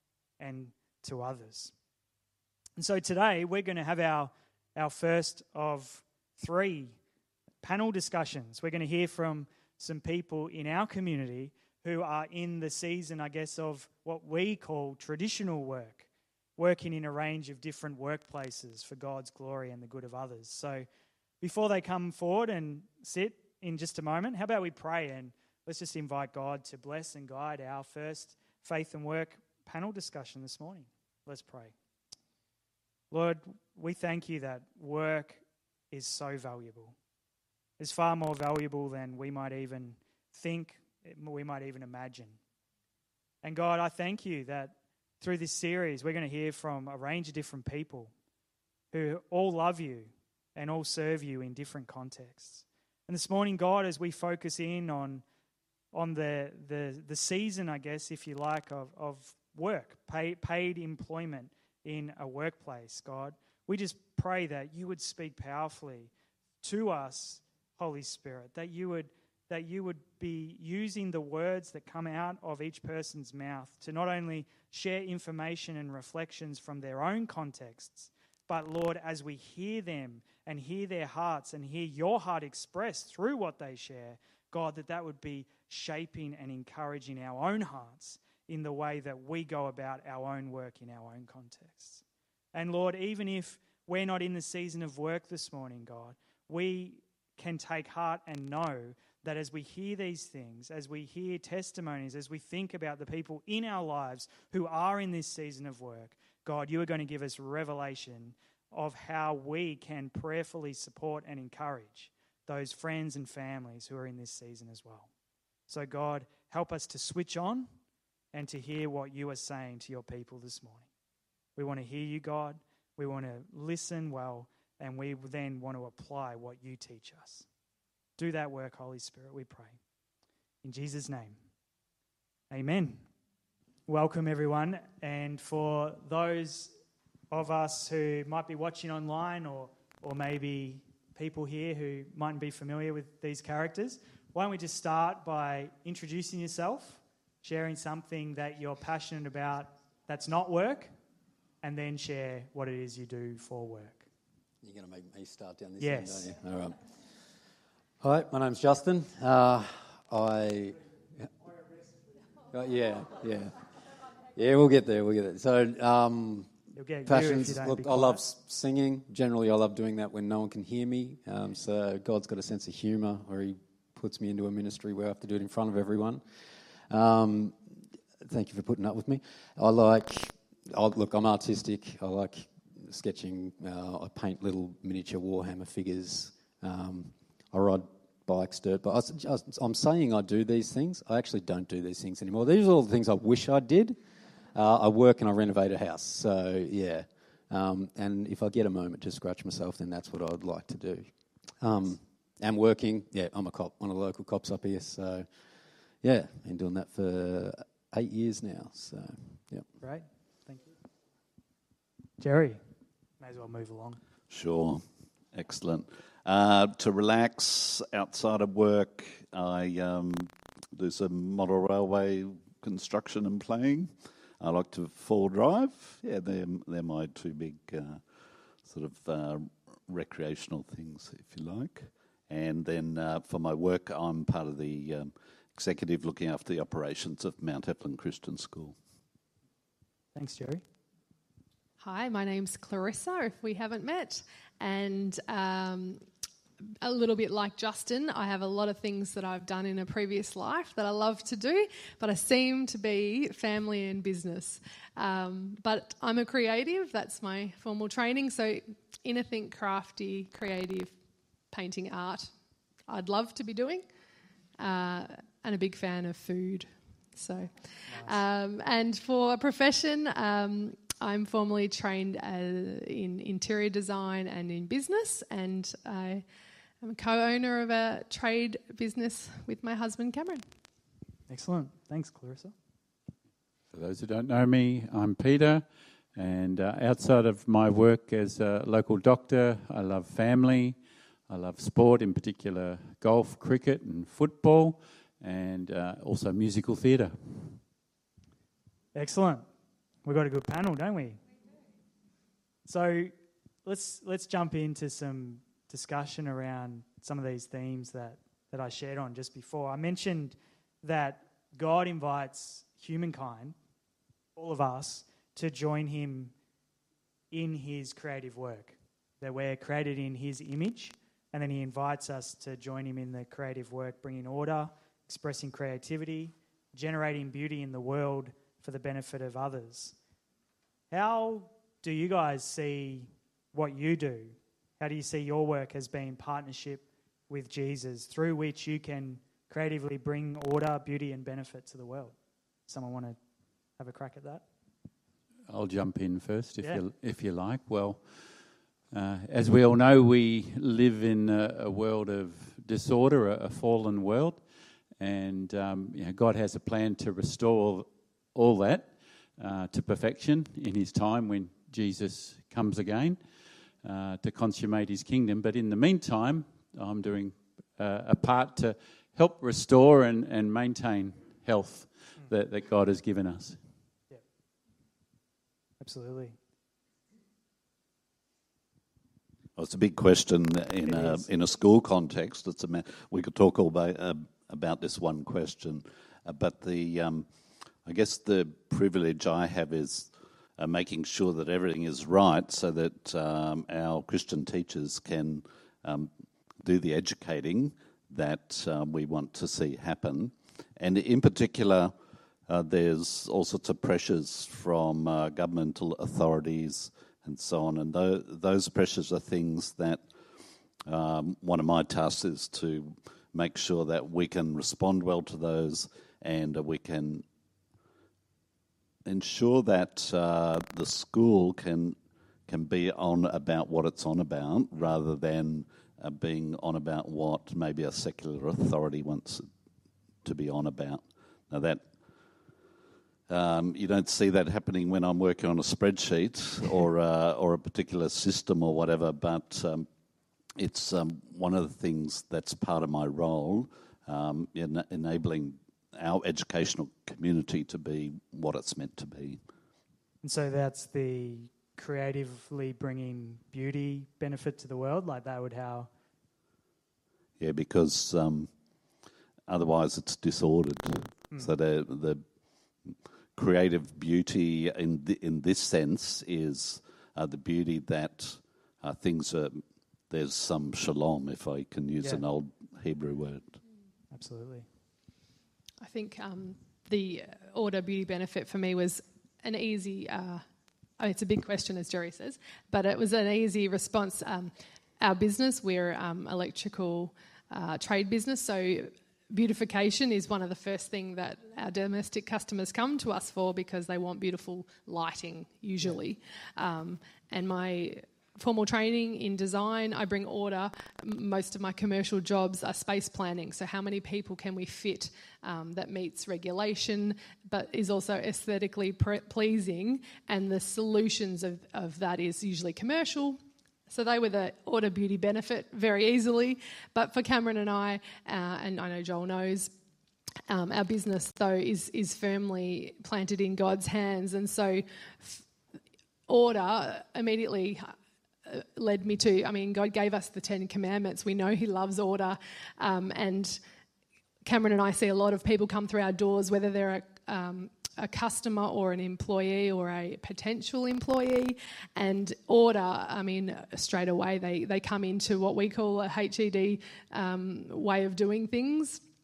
and to others. And so today we're going to have our, our first of three panel discussions. We're going to hear from some people in our community who are in the season, I guess, of what we call traditional work, working in a range of different workplaces for God's glory and the good of others. So before they come forward and sit in just a moment, how about we pray and let's just invite God to bless and guide our first faith and work panel discussion this morning. Let's pray. Lord, we thank you that work is so valuable is far more valuable than we might even think, we might even imagine. And God, I thank you that through this series, we're going to hear from a range of different people who all love you and all serve you in different contexts. And this morning, God, as we focus in on on the, the, the season, I guess, if you like, of, of work, pay, paid employment in a workplace, God. We just pray that you would speak powerfully to us, Holy Spirit, that you would that you would be using the words that come out of each person's mouth to not only share information and reflections from their own contexts, but Lord, as we hear them and hear their hearts and hear your heart expressed through what they share, God, that that would be shaping and encouraging our own hearts in the way that we go about our own work in our own contexts. And Lord, even if we're not in the season of work this morning, God, we can take heart and know that as we hear these things, as we hear testimonies, as we think about the people in our lives who are in this season of work, God, you are going to give us revelation of how we can prayerfully support and encourage those friends and families who are in this season as well. So, God, help us to switch on and to hear what you are saying to your people this morning. We want to hear you, God. We want to listen well, and we then want to apply what you teach us. Do that work, Holy Spirit, we pray. In Jesus' name, amen. Welcome, everyone. And for those of us who might be watching online or, or maybe people here who mightn't be familiar with these characters, why don't we just start by introducing yourself, sharing something that you're passionate about that's not work, and then share what it is you do for work. You're going to make me start down this yes. end, aren't you? All right. Hi, my name's Justin. Uh, I. Uh, yeah, yeah. Yeah, we'll get there, we'll get there. So, um, passions. Look, I love singing. Generally, I love doing that when no one can hear me. Um, so, God's got a sense of humour, or He puts me into a ministry where I have to do it in front of everyone. Um, thank you for putting up with me. I like, I, look, I'm artistic. I like sketching. Uh, I paint little miniature Warhammer figures. Um, I ride bikes, dirt bikes. I'm saying I do these things. I actually don't do these things anymore. These are all the things I wish I did. Uh, I work and I renovate a house. So, yeah. Um, and if I get a moment to scratch myself, then that's what I'd like to do. Um, and working, yeah, I'm a cop, one of the local cops up here. So, yeah, been doing that for eight years now. So, yeah. Great. Thank you. Gerry, may as well move along. Sure. Excellent. Uh, to relax outside of work, I um, do some model railway construction and playing. I like to four drive. Yeah, they're, they're my two big uh, sort of uh, recreational things, if you like. And then uh, for my work, I'm part of the um, executive looking after the operations of Mount Evelyn Christian School. Thanks, Gerry. Hi, my name's Clarissa, if we haven't met. And um, a little bit like Justin, I have a lot of things that I've done in a previous life that I love to do, but I seem to be family and business. Um, but I'm a creative, that's my formal training. So, anything crafty, creative, painting, art, I'd love to be doing. Uh, and a big fan of food. So, nice. um, and for a profession, um, I'm formally trained uh, in interior design and in business, and I I'm a co owner of a trade business with my husband, Cameron. Excellent. Thanks, Clarissa. For those who don't know me, I'm Peter, and uh, outside of my work as a local doctor, I love family, I love sport, in particular golf, cricket, and football, and uh, also musical theatre. Excellent. We've got a good panel, don't we? So let's let's jump into some discussion around some of these themes that, that I shared on just before. I mentioned that God invites humankind, all of us, to join Him in His creative work. That we're created in His image, and then He invites us to join Him in the creative work, bringing order, expressing creativity, generating beauty in the world for the benefit of others. How do you guys see what you do how do you see your work as being partnership with Jesus through which you can creatively bring order, beauty, and benefit to the world? Someone want to have a crack at that? I'll jump in first if, yeah. you, if you like. Well, uh, as we all know, we live in a, a world of disorder, a, a, fallen world, and um, you know, God has a plan to restore all that uh, to perfection in His time when Jesus comes again uh, to consummate His kingdom. But in the meantime, I'm doing uh, a part to help restore and, and maintain health that, that God has given us. Yeah. Absolutely. Well, it's a big question in a in a school context. It's a we could talk all about, uh, about this one question, uh, but the um, I guess the privilege I have is uh, making sure that everything is right, so that um, our Christian teachers can um, do the educating that uh, we want to see happen, and in particular. Uh, there's all sorts of pressures from uh, governmental authorities and so on. And th- those pressures are things that um, one of my tasks is to make sure that we can respond well to those and we can ensure that uh, the school can can be on about what it's on about rather than uh, being on about what maybe a secular authority wants to be on about. Now that um, you don't see that happening when I'm working on a spreadsheet or uh, or a particular system or whatever, but um, it's um, one of the things that's part of my role um, in enabling our educational community to be what it's meant to be. And so that's the creatively bringing beauty benefit to the world, like that would how. Yeah, because um, otherwise it's disordered. Mm. So the the creative beauty in the, in this sense is uh, the beauty that uh, things are. There's some shalom, if I can use yeah. an old Hebrew word. Absolutely. I think um, the order beauty benefit for me was an easy. Uh, oh, it's a big question, as Gerry says, but it was an easy response. Um, our business, we're um, electrical uh, trade business, so beautification is one of the first thing that our domestic customers come to us for because they want beautiful lighting usually. Um, and my formal training in design i bring order. Most of my commercial jobs are space planning. So how many people can we fit um, that meets regulation but is also aesthetically pre- pleasing? And the solutions of, of that is usually commercial so they were the order beauty benefit very easily. But for Cameron and I, uh, and I know Joel knows, um, our business though is is firmly planted in God's hands, and so f- order immediately uh, led me to. I mean, God gave us the Ten Commandments. We know He loves order, um, and Cameron and I see a lot of people come through our doors, whether they're a um, a customer or an employee or a potential employee and order, I mean, straight away they, they come into what we call a HED um, way of doing things.